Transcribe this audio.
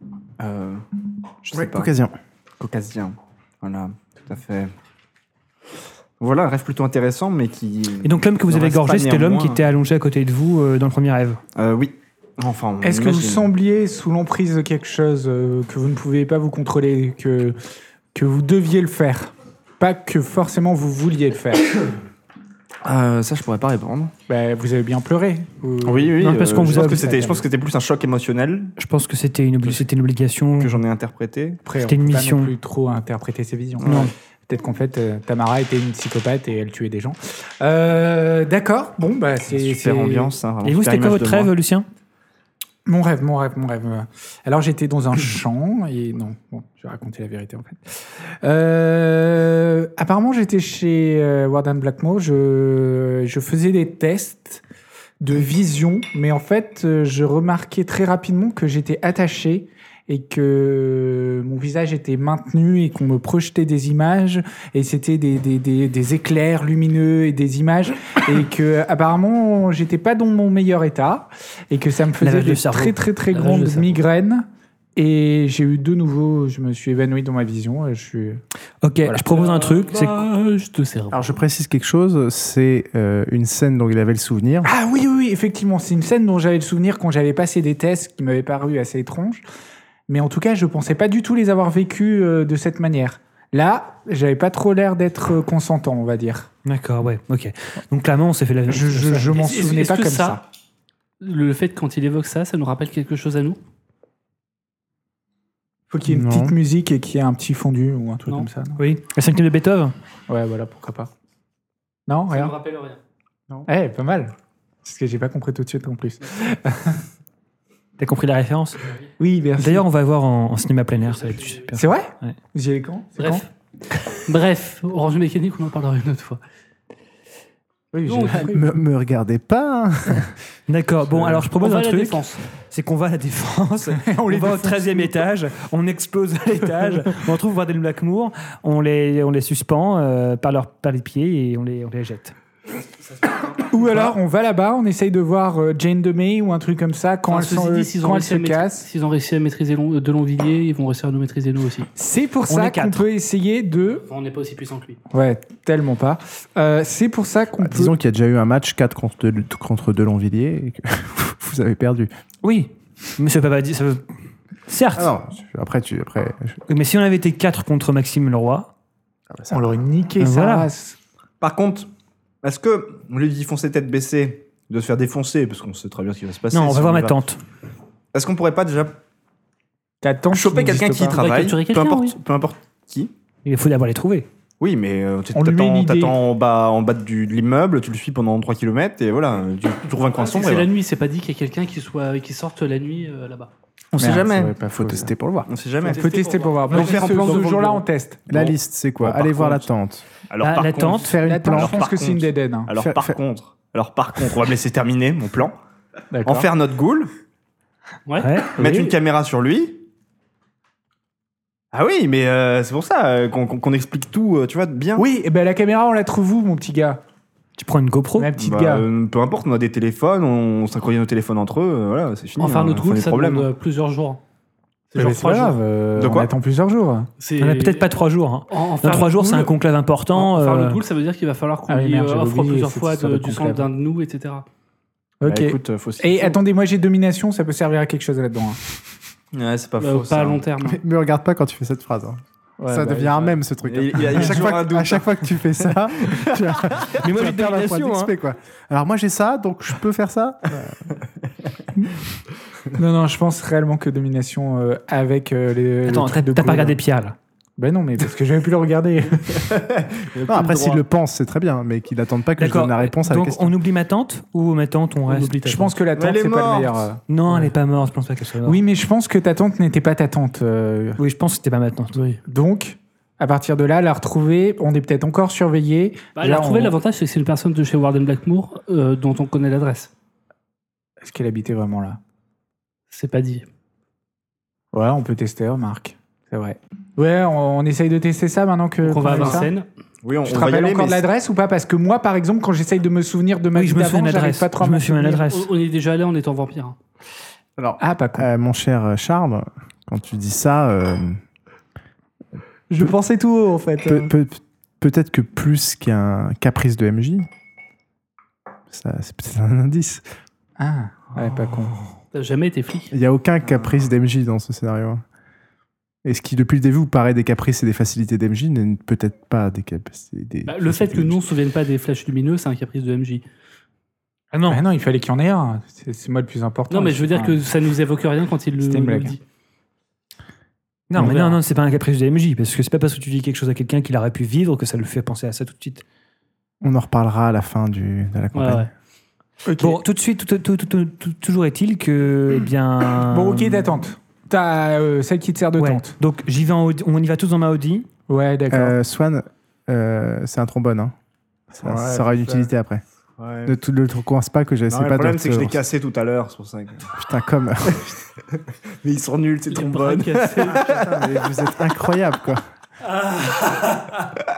euh, je sais Ouais, pas. Caucasien. Caucasien. Voilà, tout à fait. Voilà, un rêve plutôt intéressant, mais qui. Et donc l'homme que vous n'en avez reste pas égorgé, c'était l'homme qui néanmoins- était allongé à côté de vous euh, dans le premier rêve. Euh, oui. Enfin, on Est-ce que vous imagine. sembliez sous l'emprise de quelque chose euh, que vous ne pouviez pas vous contrôler, que, que vous deviez le faire Pas que forcément vous vouliez le faire. Euh, ça, je pourrais pas répondre. Bah, vous avez bien pleuré. Vous- Oui, oui. euh, Non, parce qu'on je vous pense a- que c'était, je pense que c'était plus un choc émotionnel Je pense que c'était une, obli- c'était une obligation. que j'en ai interprété. Après, C'était on une peut pas mission. non plus trop interpréter ses visions. Non. Peut-être qu'en fait, euh, Tamara était une psychopathe et elle tuait des gens. Euh, D'accord. Bon, bah, c'est c'est- Super ambiance. hein, vraiment Et vous, super c'était quoi image votre de moi. rêve, Lucien Mon rêve, mon rêve, mon rêve. Alors j'étais dans un champ et non, bon, je vais raconter la vérité en fait. Euh, apparemment j'étais chez euh, Warden Blackmore, je, je faisais des tests de vision, mais en fait euh, je remarquais très rapidement que j'étais attaché et que mon visage était maintenu et qu'on me projetait des images et c'était des, des, des, des éclairs lumineux et des images et que apparemment j'étais pas dans mon meilleur état et que ça me faisait Lavage de des cerveau. très très très Lavage de grandes cerveau. migraines et j'ai eu de nouveau je me suis évanoui dans ma vision et je suis Ok, je propose un truc. c'est Bah. Je te sers. Alors je précise quelque chose, c'est euh, une scène dont il avait le souvenir. ah oui oui, oui effectivement c'est une scène dont j'avais le souvenir quand j'avais passé des tests qui m'avaient paru assez étranges mais en tout cas je pensais pas du tout les avoir vécus euh, de cette manière là j'avais pas trop l'air d'être euh, consentant on va dire D'accord, ouais, ok. Donc clairement, on s'est fait la. je, je, je m'en Est-ce- est-ce- souvenais est-ce pas que comme ça. Le fait que quand il évoque ça, ça nous rappelle quelque chose à nous Faut qu'il y ait une Non. petite musique et qu'il y ait un petit fondu ou un truc Non. comme ça. non Oui, la cinquième de Beethoven ouais, voilà, pourquoi pas. Non, Ça nous rien. rappelle rien. Eh, pas mal. Parce que j'ai pas compris tout de suite en plus. T'as compris la référence Oui, merci. D'ailleurs, on va voir en, en cinéma plein air, ça va être super. c'est vrai Ouais. Vous y allez quand C'est quand Bref. Bref, Orange Mécanique, on en parlera une autre fois. Oui, j'ai Donc, compris. Me, me regardez pas. hein. D'accord, bon, alors je On propose va un à la truc défense. c'est qu'on va à la défense, on, va au 13 e étage, on explose à l'étage, on retrouve Warden Blackmoor, on les, on les suspend euh, par, leurs par les pieds et on les, on les jette. Ou alors, on va là-bas, on essaye de voir euh, Jane de May ou un truc comme ça quand Enfin, elle, ceci s'en- dit, s'ils ont quand elle réussi se à maîtri- casse. S'ils ont réussi à maîtriser Lon- Delonvilliers, ils vont réussir à nous maîtriser nous aussi. C'est pour ça est qu'on quatre. peut essayer de. Enfin, on n'est pas aussi puissant que lui. Ouais, tellement pas. Euh, c'est pour ça Bah, qu'on peut. Bah, Disons qu'il y a déjà eu un match 4 contre, de, contre Delonvilliers et que vous avez perdu. Oui, mais ça veut pas dire. ça veut- Certes, Ah non, après tu après mais si on avait été 4 contre Maxime Leroy, On l'aurait niqué, Euh, sa voilà. race. Par contre, est-ce que on lui dit foncer tête baissée, de se faire défoncer, parce qu'on sait très bien ce qui va se passer. non, on si va voir y ma tante. Est-ce qu'on pourrait pas déjà T'as tant choper quelqu'un qui y travaille. travaille, capturer peu quelqu'un, importe, oui. peu importe qui. Il faut d'abord les trouver. Oui, mais euh, tu On lui met une t'attends idée. t'attends en bas, en bas du- de l'immeuble, tu le suis pendant 3 km et voilà, tu, tu trouves un coin Ah, C'est sombre. et la voilà. nuit, c'est pas dit qu'il y a quelqu'un qui, soit, qui sorte la nuit euh, là-bas. On sait Merde, jamais. c'est vrai, pas faut faux, ça. tester pour le voir. On sait jamais. On peut tester pour voir. Donc, faire un ce, plan ce devant le jour-là, bureau. on teste. La Bon. liste c'est quoi Bon, par Aller voir la contre- tente. Alors, Ah, par la contre, tente, Faire La une tente, planche. je pense par que c'est une contre. dead end. hein. Alors Faire- par faire- contre, alors par contre, on va me laisser terminer mon plan. En D'accord. faire notre goule, Ouais. mettre Oui. une caméra sur lui. Ah oui, mais euh, c'est pour ça euh, qu'on qu'on- qu'on explique tout, euh, tu vois, bien. Oui, et ben la caméra, on la trouve où, mon petit gars Tu prends une GoPro Ma petite Bah, gars. euh, peu importe, on a des téléphones, on synchronise nos téléphones entre eux, euh, voilà, c'est fini. Enfin, hein, notre fin route, du ça problème. demande euh, plusieurs jours. C'est Mais genre c'est trois pas jours. grave, euh, De on quoi attend plusieurs jours. C'est- On a peut-être pas trois jours. hein. En- en Dans faire trois le jours, c'est goal- un conclave important. en faire le euh, goal, ça veut dire qu'il va falloir qu'on Ah oui, lui merde, euh, j'avais offre oublié plusieurs cette fois histoire de- de du sang conclave. d'un de nous, etc. Bah, Ok. écoute, euh, faut s'y- et faut- attendez, moi j'ai domination, ça peut servir à quelque chose là-dedans. hein. Ouais, c'est pas Euh, faux. pas ça. à long terme. Mais me regarde pas quand tu fais cette phrase. hein. Ouais, ça bah, devient un mème ce truc. hein. Il- il y a- il y a à, chaque toujours fois, un que- doute, à chaque fois que tu fais ça, tu vas- Mais moi, tu vas j'ai de perdre un point domination, hein. d'XP, quoi. Alors moi j'ai ça, donc je peux faire ça. non, non, je pense réellement que domination euh, avec euh, les. Attends, le t'as truc de t'as pas Claude. regardé Pierre là Ben non, mais parce que j'avais pu le regarder. Non, après, s'il le pense, c'est très bien, mais qu'il n'attende pas que je donne la réponse à la Donc question. on oublie ma tante ou ma tante on reste oublie ta je pense que la tante, Elle est c'est pas le morte. meilleur. euh. Non, elle est pas morte, je pense pas qu'elle soit morte. Oui, mais je pense que ta tante n'était pas ta tante. euh. Oui, je pense que c'était pas ma tante. Donc, à partir de là, la retrouver, on est peut-être encore surveillé. Bah, la retrouver, l'avantage, c'est que c'est une personne de chez Warden Blackmoor euh, dont on connaît l'adresse. Est-ce qu'elle habitait vraiment là C'est pas dit. Ouais, on peut tester, Marc. C'est vrai. Ouais, on, on essaye de tester ça maintenant que. Donc on va à qu'on fait ça. Vincennes. Oui, on, Tu on te va y rappelles aller, encore de mais l'adresse ou pas Parce que moi, par exemple, quand j'essaye de me souvenir de ma Oui, vie je me d'avant, souviens de j'arrive l'adresse. pas trop à Je m'en me souviens de souvenir. l'adresse. On, on est déjà allé en étant vampire. Ah, pas con. Euh, mon cher euh, Charles, quand tu dis ça, euh, Je pensais tout haut, en fait. peut- peut- peut-être que plus qu'un caprice de MJ, ça, c'est peut-être un indice. Ah, ouais, pas con. T'as jamais été flic. Il n'y a aucun Ah. caprice d'MJ dans ce scénario. Et ce qui, depuis le début, vous paraît des caprices et des facilités d'MJ, n'est peut-être pas des capacités. des Bah, le fait que facilités nous on d'MJ. se souvienne pas des flashs lumineux, c'est un caprice de MJ. Ah non, Ah non, il fallait qu'il y en ait un. C'est c'est moi le plus important. Non, mais je veux dire que ça nous évoque rien quand il le, C'était une nous le blague. dit. non, on mais verra. non, non, c'est pas un caprice de MJ, parce que c'est pas parce que tu dis quelque chose à quelqu'un qu'il aurait pu vivre que ça le fait penser à ça tout de suite. On en reparlera à la fin du, de la Ouais, campagne. ouais. Bon, tout de suite, tout- tout- tout- tout- tout- toujours est-il que, eh bien. Bon, ok, ta tante. T'as euh, celle qui te sert de Ouais. tante. Donc j'y vais en Audi- on y va tous dans ma Audi. Ouais, d'accord. Euh, Swan, euh, c'est un trombone. hein. Ça, Ouais, ça aura une c'est ça. utilité après. Ouais. Ne te ne te coince pas que j'ai Non, essayé le pas problème, de. c'est que je l'ai te- cassé tout à l'heure, c'est pour ça que- Putain, comme. Mais ils sont nuls, ces Les trombones. bras cassés. Putain, mais vous êtes incroyable, quoi. Ah,